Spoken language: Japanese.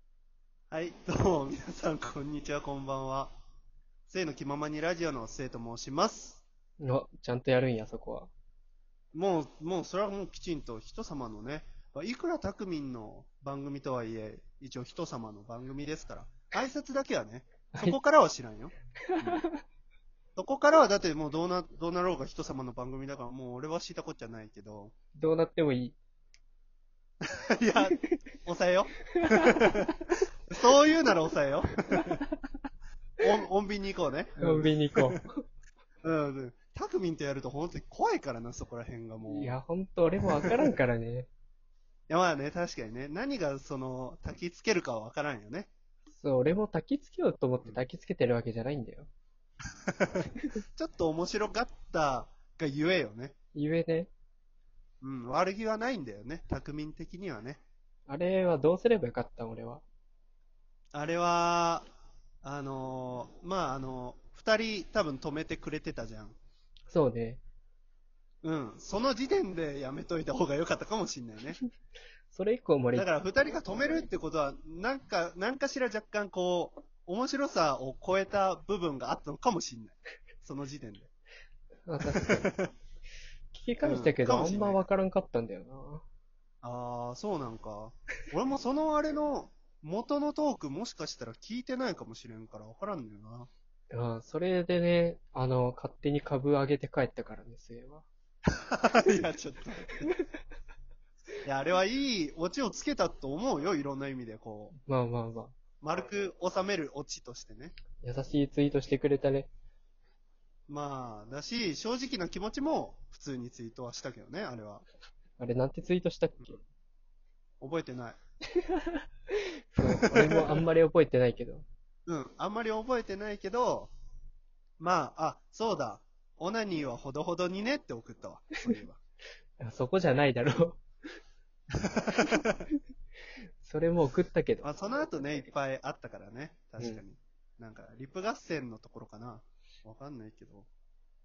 はい、どうも、皆さん、こんにちは、こんばんは。生の気ままにラジオの生と申します。あ、ちゃんとやるんや、そこは。もう、もう、それはもうきちんと人様のね、まあいくらたくみんの番組とはいえ、一応人様の番組ですから、挨拶だけはね、そこからは知らんよ。うんそこからはだってもうどうな、どうなろうが人様の番組だから、もう俺は知ったこっちゃないけど。どうなってもいい。いや、抑えよ。そう いうなら抑えよ。お、穏便に行こうね。コンビニ行こうんうん。タクミンとやると本当に怖いからな、そこら辺がもう。う。いいや、や、ほんと、俺もわからんからね。まあね、確かにね。何がその、焚きつけるかはわからんよね。そう、俺も焚きつけようと思って焚きつけてるわけじゃないんだよ。ちょっと面白かったがゆえよね。ゆえね、うん、悪気はないんだよね。タクミン的にはね。あれはどうすればよかったん俺は。あれは、あのーまああの二人多分止めてくれてたじゃん。そうね。うん、その時点でやめといた方が良かったかもしんないね。それ以降も俺だ、から二人が止めるってことは、なんか、なんかしら若干こう、面白さを超えた部分があったのかもしんない。その時点で。あ確 かに。聞き返したけど、うんかもあしんれないまわからんかったんだよな。ああ、そうなんか。俺もそのあれの元のトークもしかしたら聞いてないかもしれんから分からんのよな。 うん、それでね、あの、勝手に株上げて帰ったからね、それは。いや、ちょっと待って。いや、あれはいいオチをつけたと思うよ、いろんな意味で。こう、まあまあまあ。丸く収めるオチとしてね。優しいツイートしてくれたね。まあ、だし、正直な気持ちも普通にツイートはしたけどね、あれは。あれ、なんてツイートしたっけ覚えてない。そう俺もあんまり覚えてないけど。うん、あんまり覚えてないけど、まあ、あ、そうだ。オナニーはほどほどにねって送ったわ。そういえば。あそこじゃないだろう。それも送ったけどま。あ、その後ね、いっぱいあったからね。確かに。なんか、リップ合戦のところかな。わかんないけど。